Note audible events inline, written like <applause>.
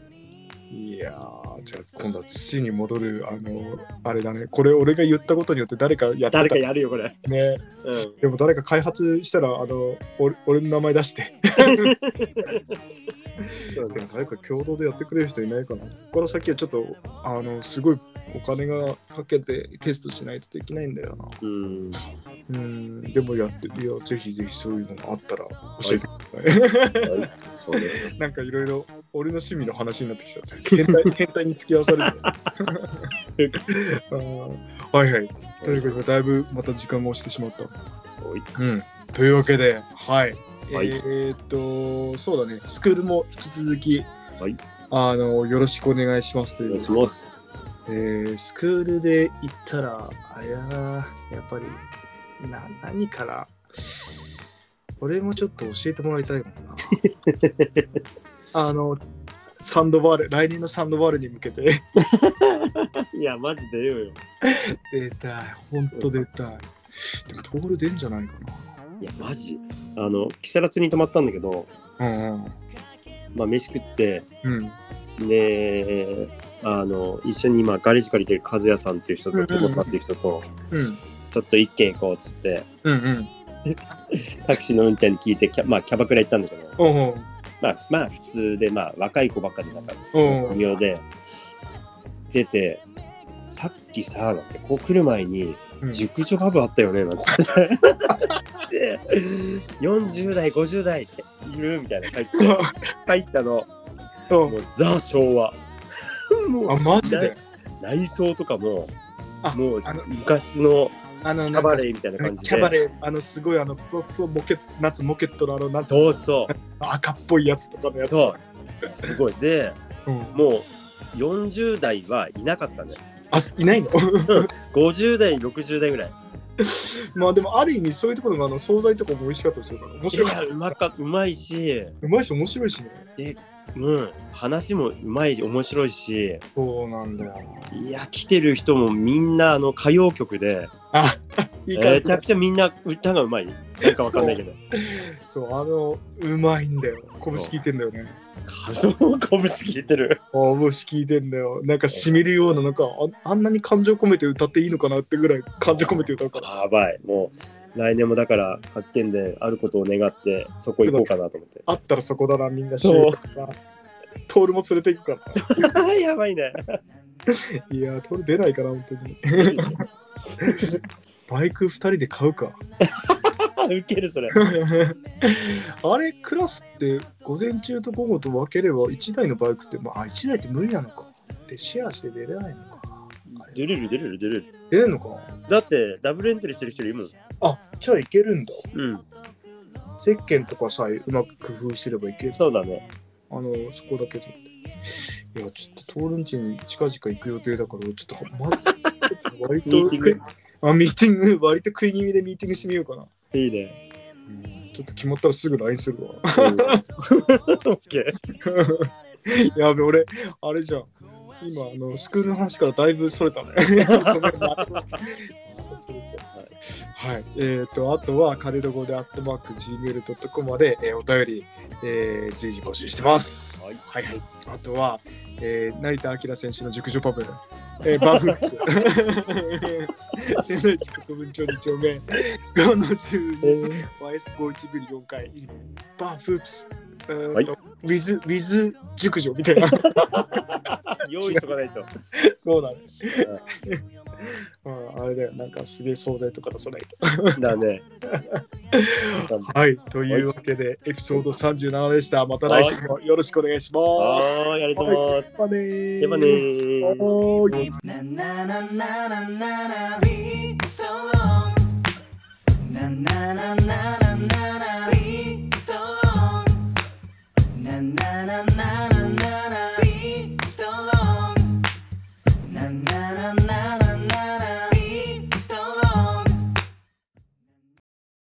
いやーじゃあ今度は土に戻るあのあれだねこれ俺が言ったことによって誰かやってた誰かねやるよ、これ。うん。でも誰か開発したら、あの、俺俺の名前出して。そうでねも誰か共同でやってくれる人いないかな。ここから先はちょっと、あの、すごいお金がかけてテストしないとできないんだよな。うん。うん、でもやって、いや、ぜひぜひそういうのがあったら教えてください。そうね。なんかいろいろ、俺の趣味の話になってきちゃった。 <laughs> 変態変態に付き合わされて。 <laughs> あーはいはい。ということで、だいぶまた時間が押してしまった。おいうん、というわけで、はい。はいえーっと、そうだね、スクールも引き続き、はいあの、よろしくお願いしますとおい。願いうします。えースクールで行ったら、あれだな、やっぱり、な、何から、俺もちょっと教えてもらいたいもん <laughs> な。あの、サンドバール、来年のサンドバールに向けて、 <laughs> いや、マジでよよ。出たい、ほんと出たい。でも、トール出んじゃないかいや、マジ。あの、木更津に泊まったんだけど、な。うんまあ、飯食って、うん。うん。で、あの、一緒に今、ガレージ借りてる和也さんっていう人うんうと、んうんともさんっていう人と、うん。ちょっと一軒行こうっつって、うんうん。タクシーのうんちゃんに聞いて、キャまあ、キャバクラ行ったんだけど、おうまあ、まあ、普通で、まあ、若い子ばっかりだから、お無う。料で、出て、さっきさ、なんて、こう来る前に、うん熟女パブあったよね、 <laughs> なんつって。で、40代、50代っているみたいな書いて、入ったの、うもんうザ昭和。もあ、う、マジで内装とかもあ、もうあの、昔のあの、キなャんかバレーみたいな感じキャバで。レー、あの、すごい、あの、ふわふわモケット、夏モケットのあの、夏そうそ赤っぽいやつとかのやう、つ。そう。すごい。で、うん、もう40代はいなかったね。あいないの <laughs> 50代、60代ぐらい。まあでもある意味そういうところのあの惣菜とかも美味しかったですよ面い白かやっ、うたまか、うまいし、うまいし面白いしねうん、話もうまいし、面白いし、そうなんだよいや、来てる人もみんな、あの、歌謡曲で、あいい感めじちゃくちゃみんな歌がうまい。なんかわかんないけど。そうあのうまいんだよ拳効いてんだよねそう、拳聞いてる。ああ、もう聞いてんだよ。なんかしみるような、なんかあ、あんなに感情込めて歌っていいのかなってぐらい感情込めて歌うから。 <laughs> やばい。もう、来年もだから、発見であることを願って、そこ行こうかなと思って。あったらそこだな、みんな。そうトールも連れていくから。 <laughs> やばいね。 <laughs> <laughs> いやー、トール出ないから、本当に。 <laughs> バイク2人で買うか。ウケる、それ。 <laughs> あれ、クラスって午前中と午後と分ければ1台のバイクって、まあ、あ1台って無理なのか。で、シェアして出れないのか。出れる、出れる、出れる。出れるのかだって、ダブルエントリーしてる人いるもん。あ、じゃあいけるんだ。うん。ゼッケンとかさえうまく工夫すればいける。そうだね。あの、そこだけだって。いや、ちょっと、トールンチに近々行く予定だから、ちょっと、ま、 <laughs> 割と、ミーティングあ、ミーティング、割と食い気味でミーティングしてみようかな。いいね。ちょっと決まったらすぐ LINE するわ。オッケー。 <laughs> やべ、俺、あれじゃん。今、あの、スクールの話からだいぶそれ <laughs> たね。ごめんな <laughs> それちゃうはい、えっ、と、あとは、金どこで、アットマーク、gmail.com まで、えーお便り、えー随時募集してます。はいはいはい。あとは、えー成田明選手の熟女パブ、えーバーフック <laughs> <laughs> ス、仙台市国分町2丁目、5の12、YS51 ビル4階、バーフックス、えーとはウィズ、ウィズ熟女みたいな。 <laughs> 用意しとかないと。そうだね。 <laughs> うん、あれだよ、なんかすげえ惣菜とか出さないと。 <laughs> だね。はい、というわけで、エピソード37でした。また来週もよろしくお願いします。はーい、ありがとうございます。やっぱねーやっぱねー。はーい Na na na na na na na be so long. Na na na na na na na be so long. Na na na na na na na be so long. Na na na na na na na be so long.